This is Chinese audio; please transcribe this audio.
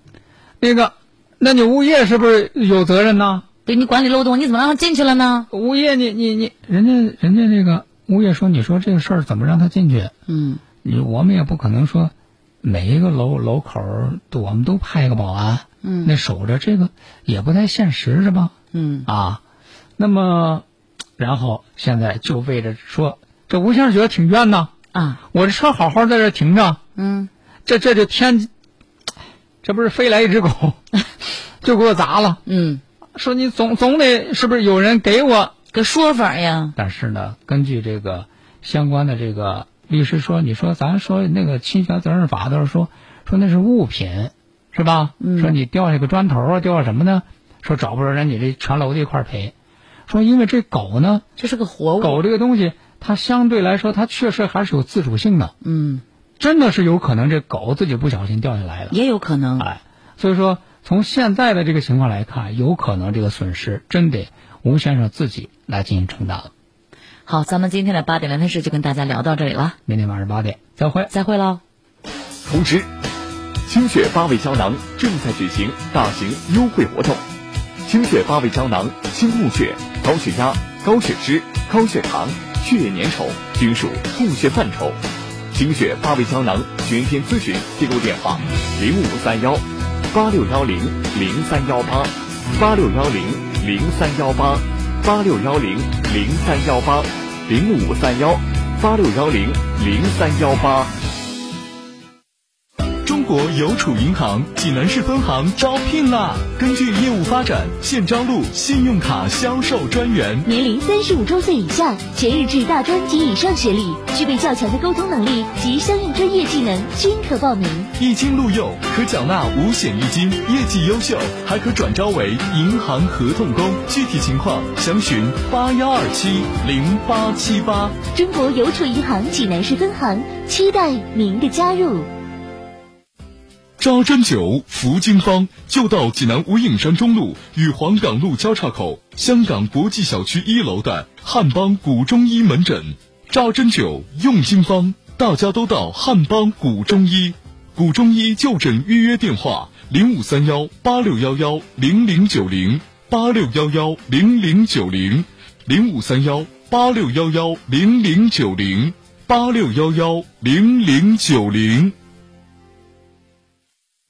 那个，那你物业是不是有责任呢？对你管理漏洞，你怎么让他进去了呢？物业你你你，人家人家这个物业说，你说这个事儿怎么让他进去？嗯你我们也不可能说每一个楼楼口儿都我们都派一个保安，嗯那守着这个也不太现实是吧？嗯啊，那么然后现在就为着说，这吴先生觉得挺冤呐，啊我这车好好在这儿停着，嗯这这就天，这不是飞来一 只狗，就给我砸了，嗯，说你总总得是不是有人给我个说法呀，但是呢，根据这个相关的这个律师说，你说咱说那个侵权责任法都是说说那是物品，是吧？说你掉下个砖头啊，掉下什么呢？说找不着人，你这全楼的一块儿赔。说因为这狗呢，这是个活物。狗这个东西，它相对来说它确实还是有自主性的，嗯，真的是有可能这狗自己不小心掉下来的。也有可能。哎，所以说从现在的这个情况来看，有可能这个损失真得吴先生自己来进行承担了。好，咱们今天的八点聊天室就跟大家聊到这里了，明天晚上八点再会。再会喽。同时，清血八味胶囊正在举行大型优惠活动。清血八味胶囊清木血、高血压、高血脂、高血糖、血液粘稠均属供血范畴。清血八味胶囊全天咨询订购电话：零五三幺八六幺零零三幺八八六幺零零三幺八八六幺零零三幺八零五三幺八六幺零零三幺八。中国邮储银行济南市分行招聘啦！根据业务发展，现招录信用卡销售专员。年龄三十五周岁以上，全日制大专及以上学历，具备较强的沟通能力及相应专业技能，均可报名。一经录用，可缴纳五险一金，业绩优秀还可转招为银行合同工。具体情况详询八幺二七零八七八。中国邮储银行济南市分行期待您的加入。扎针灸、服经方，就到济南无影山中路与黄岗路交叉口香港国际小区一楼的汉邦古中医门诊。扎针灸、用经方，大家都到汉邦古中医。古中医就诊预约电话：零五三幺八六幺幺零零九零八六幺幺零零九零零五三幺八六幺幺零零九零八六幺幺零零九零。